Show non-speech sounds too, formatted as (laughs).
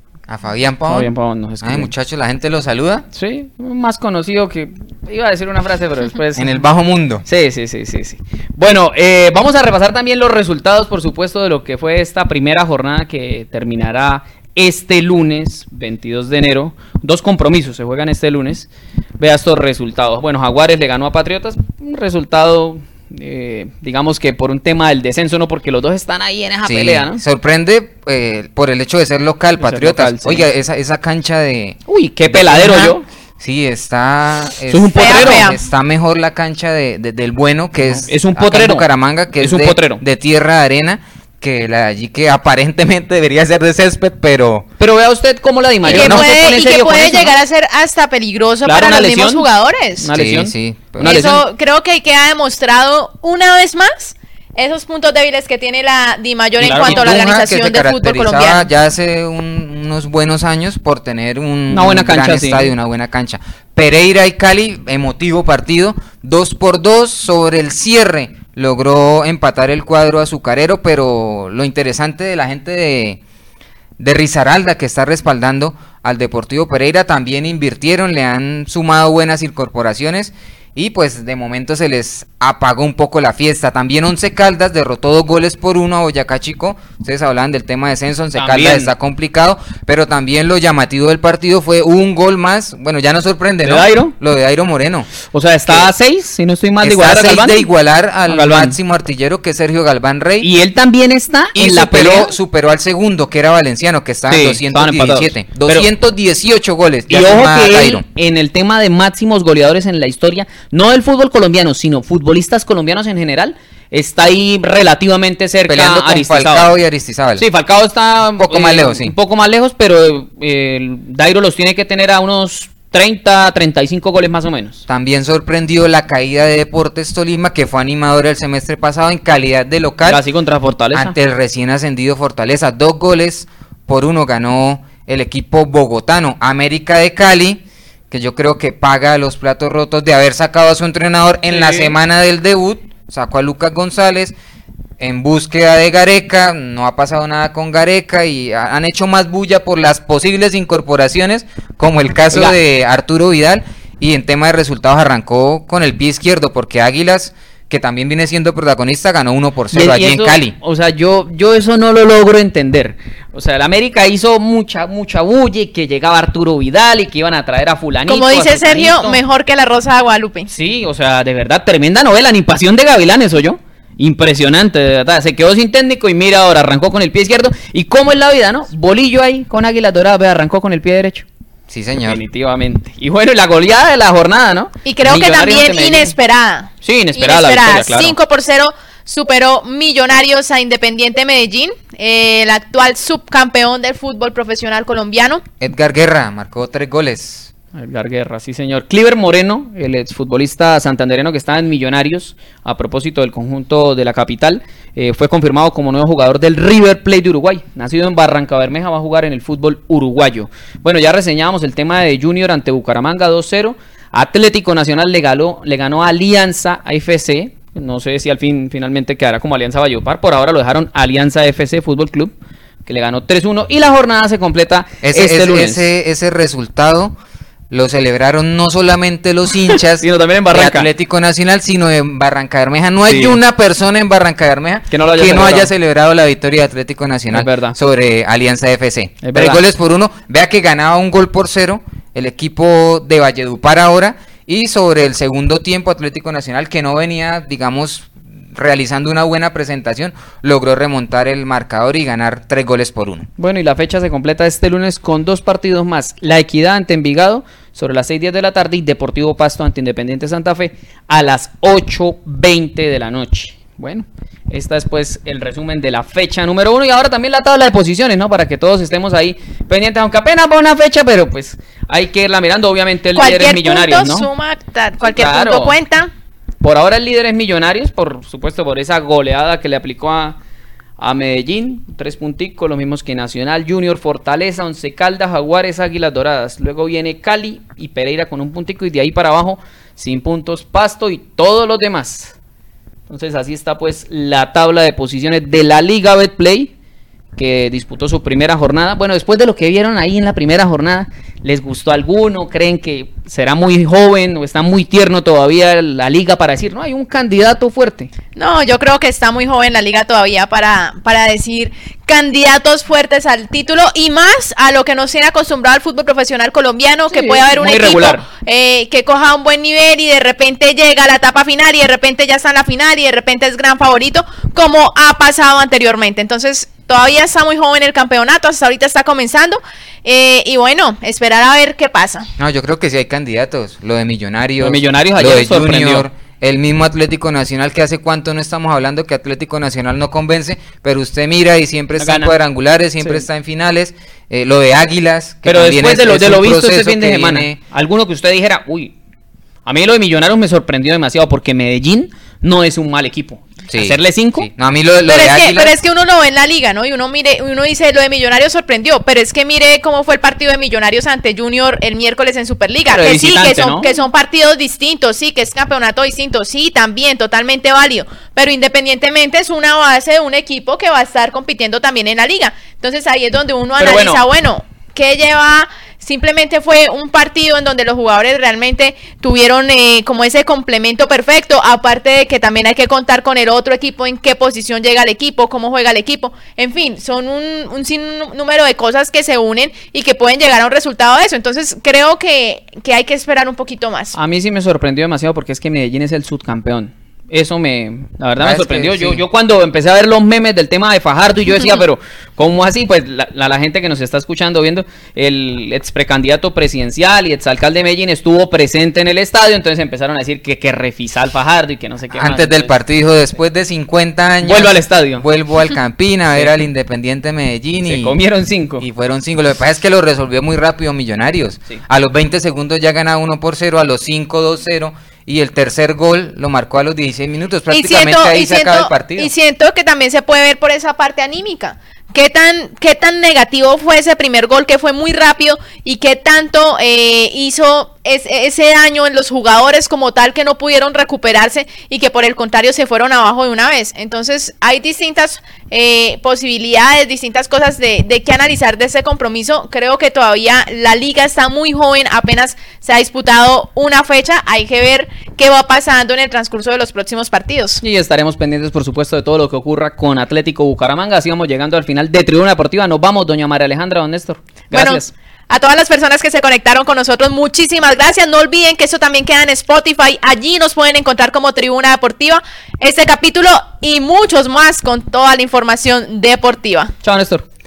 A Fabián Pavón. Fabián Pavón nos Ay, muchachos, la gente lo saluda. Sí, más conocido que. Iba a decir una frase, pero después. (laughs) en el bajo mundo. Sí, sí, sí, sí. sí. Bueno, eh, vamos a repasar también los resultados, por supuesto, de lo que fue esta primera jornada que terminará este lunes, 22 de enero. Dos compromisos se juegan este lunes. Vea estos resultados. Bueno, Jaguares le ganó a Patriotas. Un resultado eh, digamos que por un tema del descenso, no porque los dos están ahí en esa pelea, ¿no? Sorprende eh, por el hecho de ser local, Patriotas. Oiga, esa, esa cancha de. Uy, qué peladero yo. Sí, está. Es, un potrero. Está mejor la cancha de, del bueno, que es. Es un potrero. Caramanga, que es, un potrero. de tierra de arena que la allí que aparentemente debería ser de césped, pero pero vea usted cómo la Di Mayor no puede, y que puede llegar a ser hasta peligroso para los mismos jugadores. Una lesión. Sí, sí. Eso creo que queda demostrado una vez más esos puntos débiles que tiene la Di Mayor en cuanto a la organización del fútbol colombiano. Ya hace unos buenos años por tener un, una buena cancha, gran estadio, una buena cancha. Pereira y Cali, emotivo partido, dos por dos sobre el cierre logró empatar el cuadro azucarero, pero lo interesante de la gente de, de Rizaralda que está respaldando al Deportivo Pereira también invirtieron, le han sumado buenas incorporaciones y pues de momento se les apagó un poco la fiesta. También Once Caldas derrotó dos goles por uno a Boyacá Chico. Ustedes hablaban del tema de descenso, Once Caldas está complicado, pero también lo llamativo del partido fue un gol más. Bueno, ya no sorprende, ¿no? ¿De Lo de Airo Moreno. O sea, está a seis, si no estoy mal, de igualar a Galván. de igualar al máximo artillero que es Sergio Galván Rey. Y él también está y en superó, la superó al segundo, que era Valenciano, que estaba en 217. 218 goles. Y ojo que él, en el tema de máximos goleadores en la historia, no del fútbol colombiano, sino futbolistas colombianos en general, está ahí relativamente cerca Peleando con Falcao y Aristizábal. Sí, Falcao está un poco más eh, lejos, sí. Un poco más lejos, pero eh, Dairo los tiene que tener a unos 30, 35 goles más o menos. También sorprendió la caída de Deportes Tolima, que fue animador el semestre pasado en calidad de local. Casi contra Fortaleza. Ante el recién ascendido Fortaleza. Dos goles por uno ganó el equipo bogotano. América de Cali que yo creo que paga los platos rotos de haber sacado a su entrenador en la semana del debut, sacó a Lucas González en búsqueda de Gareca, no ha pasado nada con Gareca y han hecho más bulla por las posibles incorporaciones, como el caso de Arturo Vidal, y en tema de resultados arrancó con el pie izquierdo, porque Águilas que también viene siendo protagonista, ganó 1 por 0 allí en Cali. O sea, yo, yo eso no lo logro entender. O sea, el América hizo mucha, mucha bulla y que llegaba Arturo Vidal y que iban a traer a fulanito. Como dice Sergio, mejor que la Rosa de Guadalupe. Sí, o sea, de verdad, tremenda novela, ni pasión de gavilanes, soy yo. Impresionante, de verdad. Se quedó sin técnico y mira ahora, arrancó con el pie izquierdo. ¿Y cómo es la vida, no? Bolillo ahí con Águila Dorada, arrancó con el pie derecho. Sí, señor. Definitivamente. Y bueno, la goleada de la jornada, ¿no? Y creo que también inesperada. Sí, inesperada. inesperada. 5 por 0 superó Millonarios a Independiente Medellín, el actual subcampeón del fútbol profesional colombiano. Edgar Guerra marcó tres goles. Edgar Guerra, sí señor. Cliver Moreno, el exfutbolista santandereno que está en Millonarios, a propósito del conjunto de la capital, eh, fue confirmado como nuevo jugador del River Plate de Uruguay. Nacido en Barranca Bermeja, va a jugar en el fútbol uruguayo. Bueno, ya reseñábamos el tema de Junior ante Bucaramanga 2-0. Atlético Nacional le ganó, le ganó a Alianza FC. No sé si al fin finalmente quedará como Alianza Vallopar. Por ahora lo dejaron Alianza FC Fútbol Club, que le ganó 3-1. Y la jornada se completa este lunes. Ese, ese resultado lo celebraron no solamente los (laughs) hinchas sino también en Barranca. Atlético Nacional, sino en Barranca Bermeja. No hay una persona en Barranca Bermeja que no, haya, celebrado la victoria de Atlético Nacional sobre Alianza FC. Tres goles por uno. Vea que ganaba un gol por cero el equipo de Valledupar ahora. Y sobre el segundo tiempo, Atlético Nacional, que no venía, digamos, realizando una buena presentación, logró remontar el marcador y ganar tres goles por uno. Bueno, y la fecha se completa este lunes con dos partidos más. La Equidad ante Envigado sobre las 6.10 de la tarde y Deportivo Pasto ante Independiente Santa Fe a las 8.20 de la noche. Bueno, esta es pues el resumen de la fecha número uno y ahora también la tabla de posiciones, ¿no? Para que todos estemos ahí pendientes, aunque apenas va una fecha, pero pues hay que irla mirando. Obviamente el líder es Millonarios, ¿no? Suma, cualquier punto cuenta. Por ahora el líder es Millonarios, por supuesto, por esa goleada que le aplicó a, a Medellín, tres punticos, los mismos que Nacional, Junior, Fortaleza, Once Caldas, Jaguares, Águilas Doradas. Luego viene Cali y Pereira con un puntico y de ahí para abajo sin puntos Pasto y todos los demás. Entonces así está pues la tabla de posiciones de la Liga Betplay que disputó su primera jornada. Bueno, después de lo que vieron ahí en la primera jornada, ¿les gustó alguno? ¿Creen que será muy joven o está muy tierno todavía la liga para decir, no, hay un candidato fuerte? No, yo creo que está muy joven la liga todavía para, para decir candidatos fuertes al título y más a lo que nos tiene acostumbrado al fútbol profesional colombiano, que puede haber un equipo eh, que coja un buen nivel y de repente llega a la etapa final y de repente ya está en la final y de repente es gran favorito, como ha pasado anteriormente. Entonces, Todavía está muy joven el campeonato, hasta ahorita está comenzando. Eh, y bueno, esperar a ver qué pasa. No, yo creo que sí hay candidatos. Lo de Millonarios. Lo de Millonarios lo de Junior. El mismo Atlético Nacional, que hace cuánto no estamos hablando que Atlético Nacional no convence, pero usted mira y siempre está en cuadrangulares, siempre está en finales. Eh, lo de Águilas. Que pero después de lo, de lo visto este fin de semana, alguno que usted dijera, uy, a mí lo de Millonarios me sorprendió demasiado porque Medellín no es un mal equipo. Hacerle cinco. No, a mí lo, pero, es que, pero, es que, uno lo ve en la liga, ¿no? Y uno mire, uno dice, lo de Millonarios sorprendió, pero es que mire cómo fue el partido de Millonarios ante Junior el miércoles en Superliga. que sí, que son, que son partidos distintos, sí, que es campeonato distinto, sí, también, totalmente válido. Pero independientemente es una base de un equipo que va a estar compitiendo también en la liga. Entonces ahí es donde uno analiza, bueno, ¿qué lleva simplemente fue un partido en donde los jugadores realmente tuvieron eh, como ese complemento perfecto, aparte de que también hay que contar con el otro equipo, en qué posición llega el equipo, cómo juega el equipo, en fin, son un, un sinnúmero de cosas que se unen y que pueden llegar a un resultado de eso, entonces creo que, que hay que esperar un poquito más. A mí sí me sorprendió demasiado porque es que Medellín es el subcampeón. Eso me, la verdad me ah, sorprendió. yo, yo cuando empecé a ver los memes del tema de Fajardo y yo decía, (laughs) pero ¿cómo así? Pues la, la, gente que nos está escuchando, viendo, el ex precandidato presidencial y exalcalde de Medellín estuvo presente en el estadio, entonces empezaron a decir que, que refisal Fajardo y que no sé qué. Antes del partido, después de 50 años. Vuelvo al estadio. Vuelvo al (laughs) Campina a ver al Independiente Medellín. Se comieron cinco. Y fueron cinco. Lo que pasa es que lo resolvió muy rápido Millonarios. A los 20 segundos ya gana 1 por 0, a los 5, 2-0 y el tercer gol lo marcó a los 16 minutos. Prácticamente ahí se acaba el partido. Y siento que también se puede ver por esa parte anímica. ¿Qué tan, ¿Qué tan negativo fue ese primer gol que fue muy rápido y qué tanto eh, hizo ese daño en los jugadores como tal que no pudieron recuperarse y que por el contrario se fueron abajo de una vez? Entonces hay distintas eh, posibilidades, distintas cosas de, de que analizar de ese compromiso. Creo que todavía la liga está muy joven, apenas se ha disputado una fecha. Hay que ver qué va pasando en el transcurso de los próximos partidos. Y estaremos pendientes, por supuesto, de todo lo que ocurra con Atlético Bucaramanga. Así vamos llegando al final de Tribuna Deportiva. Nos vamos, doña María Alejandra, don Néstor. Gracias. A todas las personas que se conectaron con nosotros, muchísimas gracias. No olviden que eso también queda en Spotify. Allí nos pueden encontrar como Tribuna Deportiva este capítulo y muchos más con toda la información deportiva. Chao, Néstor.